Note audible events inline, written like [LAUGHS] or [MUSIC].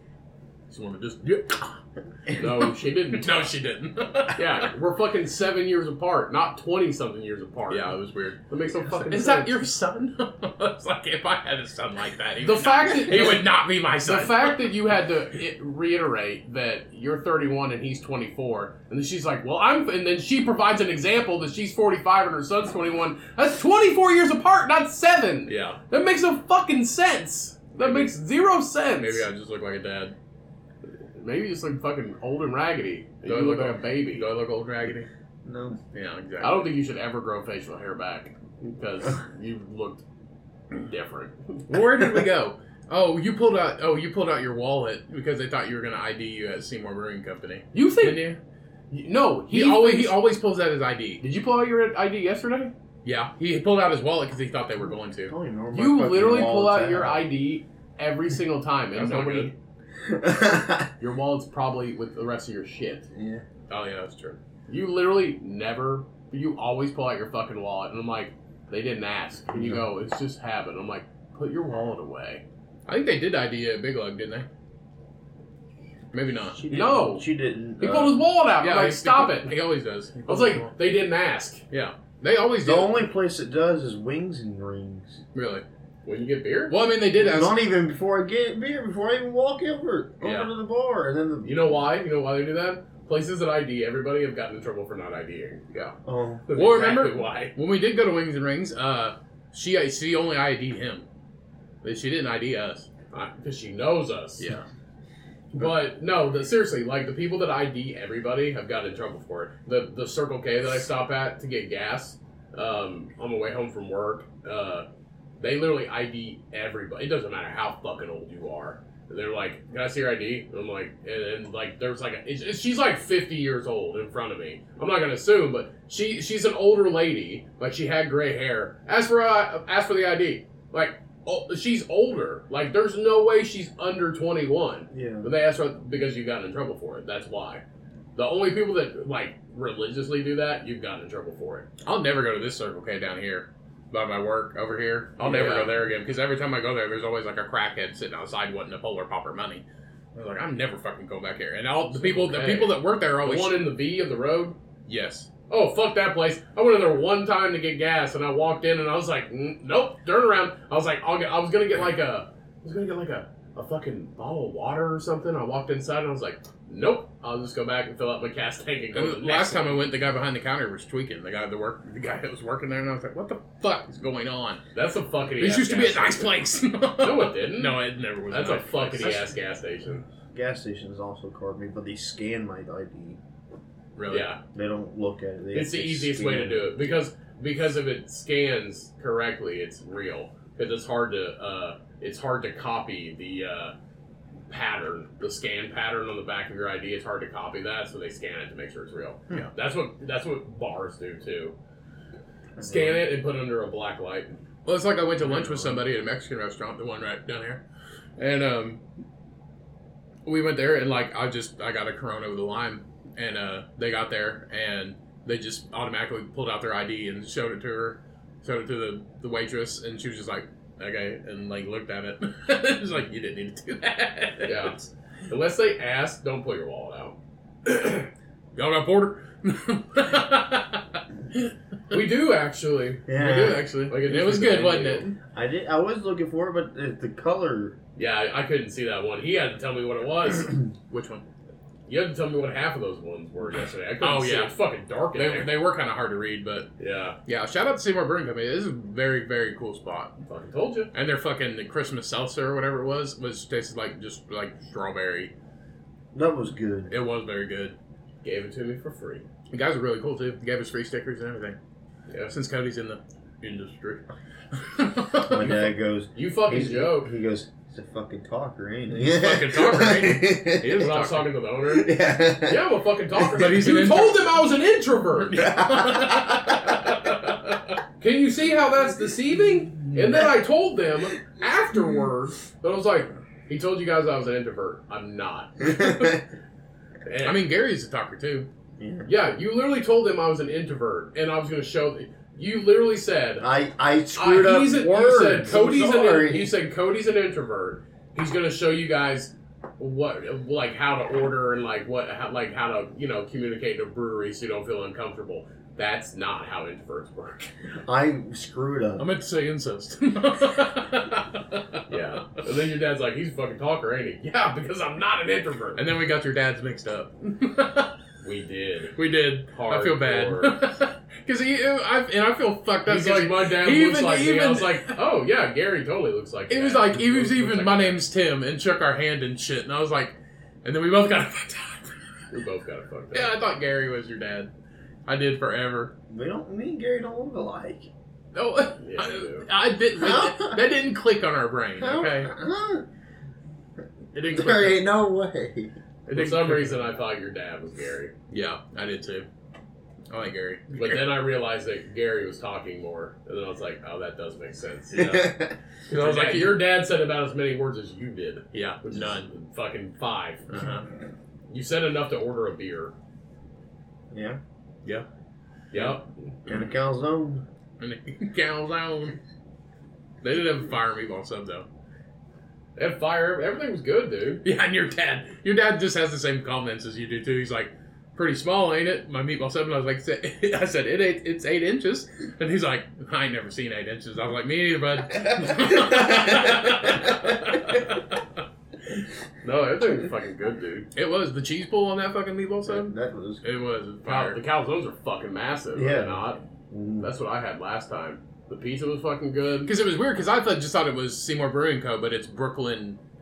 Just want to just. [LAUGHS] Yeah. [LAUGHS] No, she didn't. No, she didn't. [LAUGHS] Yeah, we're fucking seven years apart, not twenty something years apart. [LAUGHS] yeah, it was weird. that makes no fucking Is sense. that your son? [LAUGHS] it's like if I had a son like that, he the would fact that not, he would not be my the son. fact that you had to i reiterate that you're 31 and he's 24, and then she's like, "Well, I'm," and then she provides an example that she's 45 and her son's 21. That's 24 years apart, not seven. yeah, That makes no fucking sense. That Maybe- makes zero sense. maybe I just look like a dad. Maybe you just look fucking old and raggedy. and Do I you look look like a old? baby. Do I look old and raggedy? [LAUGHS] No. Yeah, exactly. I don't think you should ever grow facial hair back because you looked different. Where did we go? Oh, you pulled out. Oh, you pulled out your wallet because they thought you were going to ID you at Seymour Brewing Company. You Didn't think? you? No, He, he, always he thinks- always pulls out his ID. Did you pull out your ID yesterday? Yeah, he pulled out his wallet because he thought they were going to. don't even know where my You fucking literally pull wallet's out your at. ID every single time, and That's not nobody. good. [LAUGHS] Your wallet's probably with the rest of your shit. yeah. Oh yeah, that's true. You literally never. You always pull out your fucking wallet, and I'm like, they didn't ask. And you go, it's just habit. I'm like, put your wallet away. I think they did ID you at Big Lug, didn't they? Maybe not. She didn't, No. She didn't. He uh, pulled his wallet out. I'm he- like, stop he, it. He always does. I He was pulls his like, wallet. they didn't ask. yeah, they always the do. only place it does is wings and rings. Really? When you get beer, Well, I mean, they did ask. Not even before I get beer, before I even walk over, over Yeah. to the bar, and then the you know why? You know why they do that? Places that ID everybody have gotten in trouble for not IDing. Yeah. oh, That's [LAUGHS] Well, exactly remember- why? When we did go to Wings and Rings, uh, she she only ID'd him. But she didn't ID us. Because Uh, she knows us. Yeah. But no, the, seriously, like the people that ID everybody have got in trouble for it. The the Circle K that I stop at to get gas um, on the way home from work, uh, they literally ID everybody. It doesn't matter how fucking old you are. They're like, "Can I see your ID?" And I'm like, and, and like there's like a, it's, it's- she's like 50 years old in front of me. I'm not gonna assume, but she she's an older lady. Like she had gray hair. As for uh, as for the ID, like oh, she's older. Like there's no way she's under 21. yeah. But they asked for because you got in trouble for it. That's why. The only people that like religiously do that, you've gotten in trouble for it. I'll never go to this Circle K down here by my work over here. I'll never Yeah. go there again because every time I go there, there's always like a crackhead sitting outside wanting to pull her popper money. I was like, I'm never fucking going back here. And all the people, the Okay. people that work there are The always one in the V of the road. yes. Oh fuck that place! I went in there one time to get gas, and I walked in, and I was like, "Mm, nope, turn around. I was like, I'll get. I was gonna get like a. I was gonna get like a a fucking bottle of water or something. I walked inside, and I was like, nope. I'll just go back and fill up my gas tank and go. to the next Last time I went, the guy behind the counter was tweaking. The guy that work, the guy that was working there, and I was like, "What the fuck is going on? one. that's a fucking. this ass used to be a gas nice station. [LAUGHS] place." No, no, it didn't. it never was. that's a a nice place. fucking ass gas station. Gas stations also card me, but they scan my ID. Really? Yeah. They don't look at it. They It's the they easiest scan way to do it because because if it scans correctly, it's real. Because it's hard to uh, it's hard to copy the uh, pattern, the scan pattern on the back of your ID. It's hard to copy that, so they scan it to make sure it's real. Hmm. Yeah. that's what that's what bars do too. And Scan then- it and put it under a black light. Well, it's like I went to lunch with somebody at a Mexican restaurant, the one right down here, and um, we went there and like I just I got a Corona with a lime, and uh, they got there and they just automatically pulled out their ID and showed it to her, showed it to the, the waitress, and she was just like, okay, and like looked at it. [LAUGHS] it was like you didn't need to do that. Yeah. Unless they ask, don't pull your wallet out. [CLEARS THROAT] Y'all got porter? [LAUGHS] We do actually. We do Yeah, actually. Like, it was good, wasn't it? I did. I was looking for it, but the, the color. Yeah, I, I couldn't see that one. He had to tell me what it was. [CLEARS THROAT] Which one? you had to tell me what half of those ones were yesterday. I couldn't Oh, see. yeah. It's fucking dark in They, there. they were kind of hard to read, but yeah, yeah. Shout out to Seymour Brewing Company. This is a very very cool spot. fucking told you. And their fucking the Christmas seltzer or whatever it was was tasted like just like strawberry. That was good. [LAUGHS] It was very good. Gave it to me for free. The guys are really cool too. They gave us free stickers and everything. Yeah. Since Cody's in the industry. Oh My [LAUGHS] dad goes. You fucking He's, joke. He goes. He's a fucking talker, ain't he? He's a fucking talker, [LAUGHS] ain't He is not talking to the owner. yeah. Yeah, I'm a fucking talker. [LAUGHS] But he's you an told him I was an [LAUGHS] [LAUGHS] introvert. [LAUGHS] yeah. Can you see how that's deceiving? And then I told them afterwards that I was like, he told you guys I was an introvert. I'm not. I mean Gary's a talker too. Yeah. yeah, you literally told him I was an introvert, and I was going to show. You literally said [LAUGHS] I I screwed Uh, up he's a- words. You said Cody's I'm an sorry. you said Cody's an introvert. He's gonna show you guys what like how to order and like what how, like how to you know communicate to breweries so you don't feel uncomfortable. That's not how introverts work. I screwed I up. meant to say [LAUGHS] incest. Yeah. And then your dad's like, he's a fucking talker, ain't he? Yeah, because I'm not an introvert. And then we got your dads mixed up. [LAUGHS] we did. we did. I feel [LAUGHS] bad. Because he, I, and I feel fucked up. That's 'cause like my dad he looks even- like me. I even- was like, oh yeah, Gary totally looks like. It was that. like it was Looks even like my that. name's Tim and shook our hand and shit and I was like and then we both got [LAUGHS] fucked up. We both got it fucked Yeah, up. I thought Gary was your dad. I did forever. We don't. Me and Gary don't look alike. No, [LAUGHS] Yeah, you do. Oh, I, I didn't. Huh? That didn't click on our brain. Okay, Huh? it didn't. Click There ain't no way. It For didn't some click. reason, I thought your dad was Gary, Yeah, I did too. I like Gary. but then I realized that Gary was talking more, and then I was like, "Oh, that does make sense." You know? That's [LAUGHS] 'Cause I was like, "Your dad said about as many words as you did, yeah, which [LAUGHS] none. is fucking five. Uh-huh. You said enough to order a beer. [LAUGHS] Yeah. Yep. And [LAUGHS] a calzone. And it [LAUGHS] counts on. They did have a fire meatball sub though. [LAUGHS] That fire, everything was good, dude. Yeah, and your dad, your dad just has the same comments as you do too. He's like, "Pretty small, ain't it?" My meatball seven. I was like, "Sa- [LAUGHS] "I said it ain't. It's eight inches," and he's like, "I ain't never seen eight inches." I was like, "Me neither, bud." No, everything was fucking good, dude. it was the cheese bowl on that fucking meatball seven. That was. It was Wow, the fire. calzones are fucking massive. Yeah, Yeah. they not. That's what I had last time. The pizza was fucking good. Because it was weird. Because I thought, just thought it was Seymour Brewing Co., but it's Brooklyn,